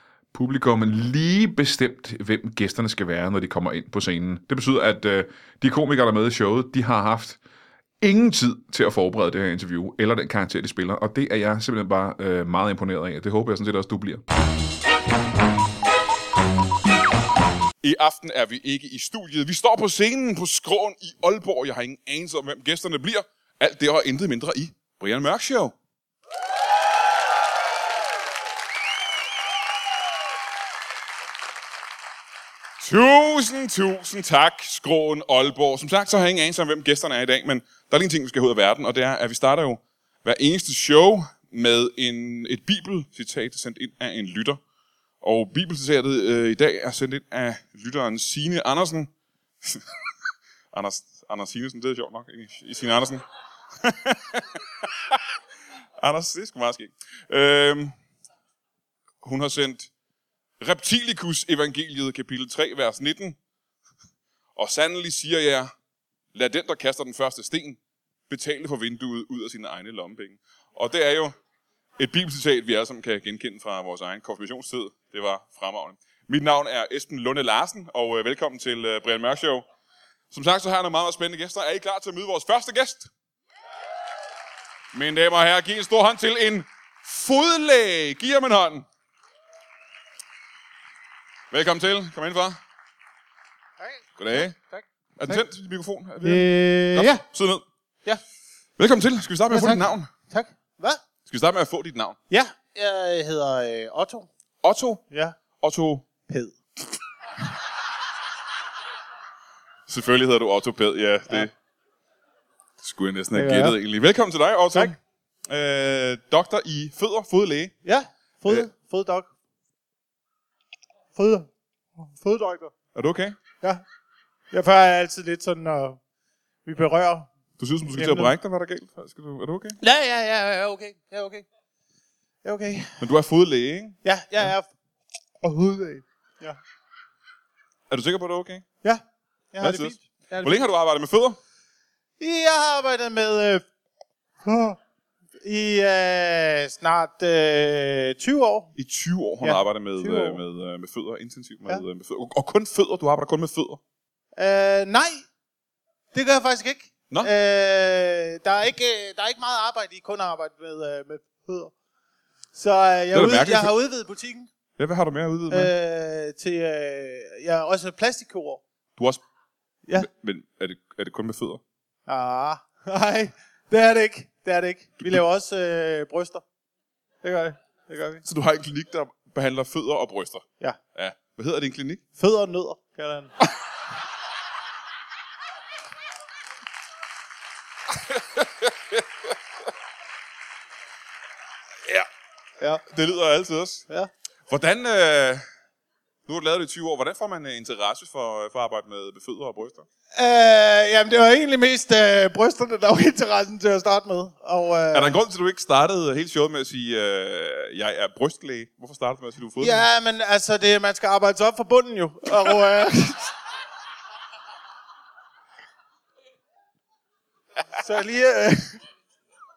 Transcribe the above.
publikum lige bestemt, hvem gæsterne skal være, når de kommer ind på scenen. Det betyder, at øh, de komikere, der er med i showet, de har haft ingen tid til at forberede det her interview, eller den karakter, de spiller. Og det er jeg simpelthen bare øh, meget imponeret af. Det håber jeg sådan set også, du bliver. I aften er vi ikke i studiet. Vi står på scenen på Skråen i Aalborg. Jeg har ingen anelse om, hvem gæsterne bliver. Alt det og intet mindre i Brian Mørk Show. Tusind, tusind tak, Skråen Aalborg. Som sagt, så har jeg ingen anelse om, hvem gæsterne er i dag, men der er lige en ting, vi skal have ud af verden, og det er, at vi starter jo hver eneste show med en, et bibelcitat, sendt ind af en lytter. Og bibelcitatet øh, i dag er sendt ind af lytteren Sine Andersen. Anders, Anders Sinesen, det er sjovt nok, ikke? Sine Andersen. Anders, det skulle meget ske. Øhm, hun har sendt Reptilicus evangeliet kapitel 3, vers 19. Og sandelig siger jeg, jer, lad den, der kaster den første sten, betale for vinduet ud af sine egne lommepenge. Og det er jo et bibelcitat, vi alle sammen kan genkende fra vores egen konfirmationstid. Det var fremragende. Mit navn er Esben Lunde Larsen, og øh, velkommen til øh, Brian Mørk Show. Som sagt, så har jeg nogle meget, meget spændende gæster. Er I klar til at møde vores første gæst? Mine damer og herrer, giv en stor hånd til en fodlæge. Giv ham en hånd. Velkommen til. Kom ind for. Hej. Goddag. Tak. Er den tændt, mikrofon? Er vi- Øh, Godt. ja, Sid ned. Ja. Velkommen til. Skal vi starte med at Ja, få tak. dit navn? tak. Hvad? Skal vi starte med at få dit navn? Ja, jeg hedder øh, Otto. Otto. Ja. Otto. Ped. Selvfølgelig hedder du ortopæd, ja. Det ja. Ja. skulle jeg næsten have Det gør gættet egentlig. Velkommen til dig, Otto. Tak. Øh, doktor i fødder, fodlæge. Ja, fod, Øh. øh. foddok. Fod, foddoktor. Er du okay? Ja. Jeg føler altid lidt sådan, når vi berører. Du synes, du skal til at Jamen. brække dig. Hvad er der galt? Skal du, er du okay? Ja, ja, ja, ja, okay. Ja, okay. Ja, okay. Men du er fodlæge, ikke? Ja, jeg er og hudvæg. Ja. Er du sikker på, at du er okay? Ja, jeg har Hvad det synes? fint. Jeg har Hvor det længe har du arbejdet med fødder? fint. Jeg har arbejdet med øh, i øh, snart øh, 20 år. I 20 år har du Ja, arbejdet med, 20 år. øh, med, øh, med fødder, intensivt med, Ja. øh, med fødder. Og kun fødder, du arbejder kun med fødder. Øh, nej, det gør jeg faktisk ikke. Nå. Øh, der, er ikke øh, der er ikke meget arbejde i kun at arbejde med, øh, med fødder. Så øh, da jeg, ud, mærkeligt. jeg har udvidet butikken Ja, hvad har du mere at udvide med? Øh. øh, til... Øh, jeg er også plastikkirurg. Du er også... Ja. Men er det, er det kun med fødder? Ah, nej, det er det ikke. Det er det ikke. Vi laver også øh, bryster. Det gør vi. Det gør vi. Så du har en klinik, der behandler fødder og bryster? Ja. Ja. Hvad hedder din klinik? Fødder og nødder, kalder jeg den. Ja. Ja. Det lyder altid også. Ja. Hvordan, øh, nu har du lavet det i 20 år, hvordan får man øh, interesse for, øh, for at arbejde med, med fødder og bryster? Øh, jamen, det var egentlig mest øh, brysterne, der var interessen til at starte med. Og, øh, Er der en grund til, at du ikke startede helt showet med at sige, øh, jeg er brystlæge? Hvorfor startede du med at sige, du er fodlæge? Ja, men altså, det, man skal arbejde sig op fra bunden jo. Og, øh, så lige... Øh,